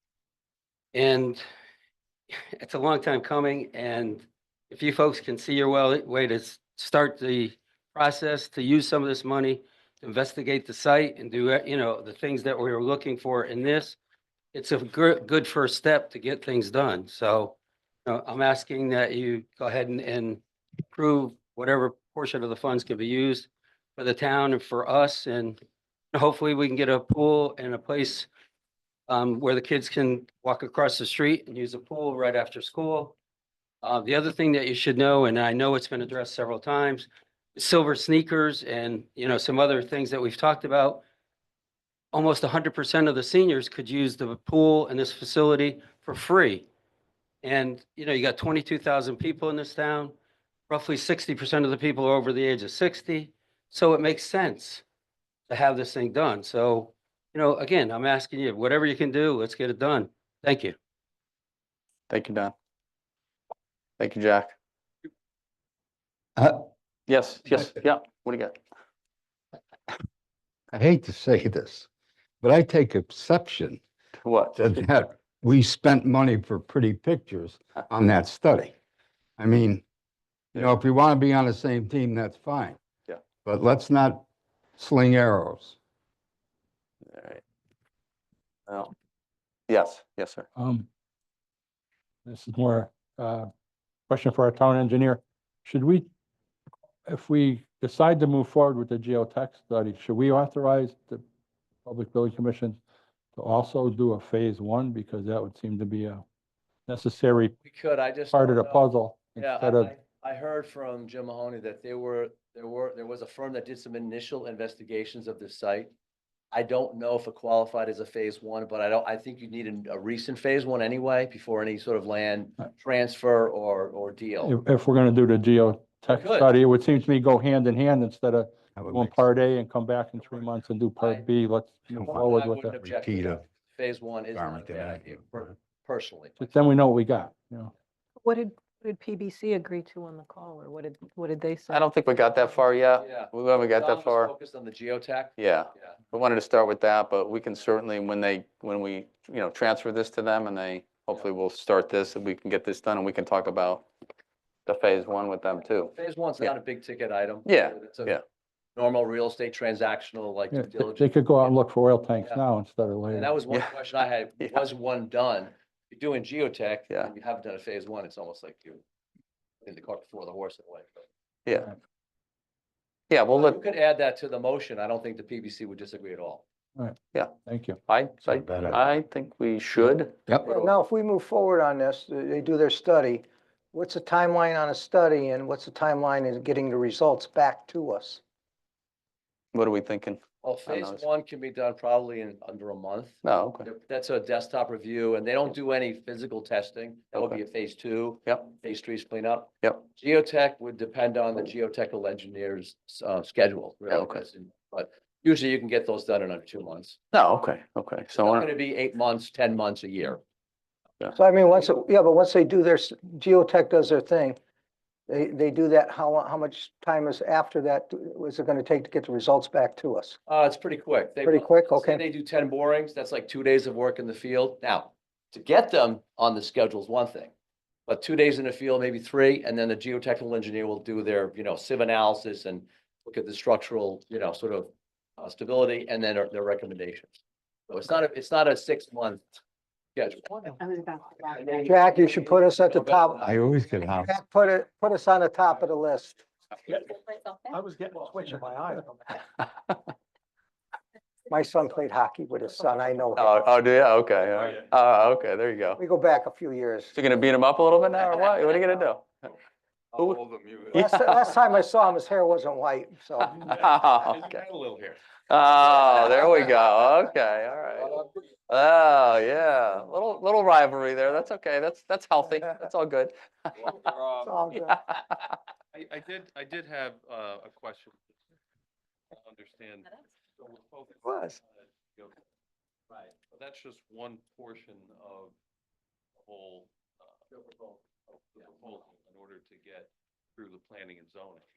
and it's a long time coming and if you folks can see your well, way to s- start the process to use some of this money, to investigate the site and do, uh, you know, the things that we were looking for in this, it's a good, good first step to get things done. So uh, I'm asking that you go ahead and, and approve whatever portion of the funds can be used for the town and for us. And hopefully we can get a pool and a place um, where the kids can walk across the street and use a pool right after school. Uh, the other thing that you should know, and I know it's been addressed several times, silver sneakers and, you know, some other things that we've talked about. Almost hundred percent of the seniors could use the pool and this facility for free. And, you know, you got twenty-two thousand people in this town. Roughly sixty percent of the people are over the age of sixty, so it makes sense to have this thing done. So, you know, again, I'm asking you, whatever you can do, let's get it done. Thank you. Thank you, Don. Thank you, Jack. I Yes, yes, yeah. What do you got? I hate to say this, but I take exception What? to that we spent money for pretty pictures on that study. I mean, you know, if we want to be on the same team, that's fine. Yeah. But let's not sling arrows. All right. Well, Oh. yes, yes, sir. Um, this is more, uh, question for our town engineer. Should we, if we decide to move forward with the geotech study, should we authorize the Public Building Commission to also do a phase one? Because that would seem to be a necessary We could, I just. part of don't the know. puzzle Yeah, instead of, I, I I heard from Jim Mahoney that there were, there were, there was a firm that did some initial investigations of this site. I don't know if it qualified as a phase one, but I don't, I think you need an- a recent phase one anyway before any sort of land Right. transfer or, or deal. if, if we're gonna do the geotech could. study, it would seem to me go hand in hand instead of That would doing make part A and come back in three months and do I- part B. Let's I move wouldn't forward I with wouldn't it. object to Repeat that. of Phase one is not a environment bad that I- idea, per- personally. But Then we know what we got, you know? What did, what did PBC agree to on the call, or what did, what did they say? I don't think we got that far yet. Yeah. We haven't got Don that was far. Focused on the geotech. Yeah, Yeah. we wanted to start with that, but we can certainly, when they, when we, you know, transfer this to them and they, hopefully we'll start this and we can get this done and we can talk about the phase one with them too. Phase one's Yeah. not a big ticket item. Yeah, It's a yeah. Normal real estate transactional, like Yeah, they- due They diligence. could go out and look for oil tanks Yeah. now instead of later. And that was one Yeah. question I had, Yeah. was one done? You're doing geotech, Yeah. and you haven't done a phase one, it's almost like you're in the cart before the horse in a way. but- Yeah. Right. Yeah, well, look, But You could add that to the motion, I don't think the PBC would disagree at all. Thank you. I, a I, bad idea. I think we should. Yep. Yeah, Now, if we move forward on this, th- they do their study, what's the timeline on a study and what's the timeline in getting the results back to us? What are we thinking? Well, I know phase it's- one can be done probably in under a month. No, Oh, okay. They're- That's a desktop review, and they don't do any physical testing, that would be a phase two. Yep. Phase three's cleanup. Yep. Geotech would depend on the geotechnical engineer's, uh, schedule. really, okay. because- But usually you can get those done in under two months. No, Oh, okay, okay. It's So, uh, not we're- gonna be eight months, ten months, a year. So I mean, once, it- yeah, but once they do their, s- Geotech does their thing, they, they do that, how, lo- how much time is after that, was it gonna take to get the results back to us? Uh, it's pretty quick. They- Pretty quick, say okay. They do ten borings, that's like two days of work in the field. Now, to get them on the schedule is one thing. But two days in the field, maybe three, and then the geotechnical engineer will do their, you know, sieve analysis and look at the structural, you know, sort of uh, stability and then their- their recommendations. So it's not, a it's not a six-month schedule. Jack, you should put us at the top. I always get how, Jack, Put it, put us on the top of the list. I was getting a twitch in my eye. My son played hockey with his son, I know. oh, him. oh, do you? Okay, all right. Oh, okay, there you go. So We go back a few years. you're gonna beat him up a little bit now or what? What are you gonna do? Who- Last, last time I saw him, his hair wasn't white, so. Oh, okay. A little here. Oh, there we go. Okay, all right. Oh, yeah. Little, little rivalry there. That's okay. That's, that's healthy. That's all good. it's all good. I, I did, I did have uh, a question. to Understand. So we're focused was. on uh, the yoga. But That's just one portion of the whole. uh, of the proposal In order to get through the planning and zoning.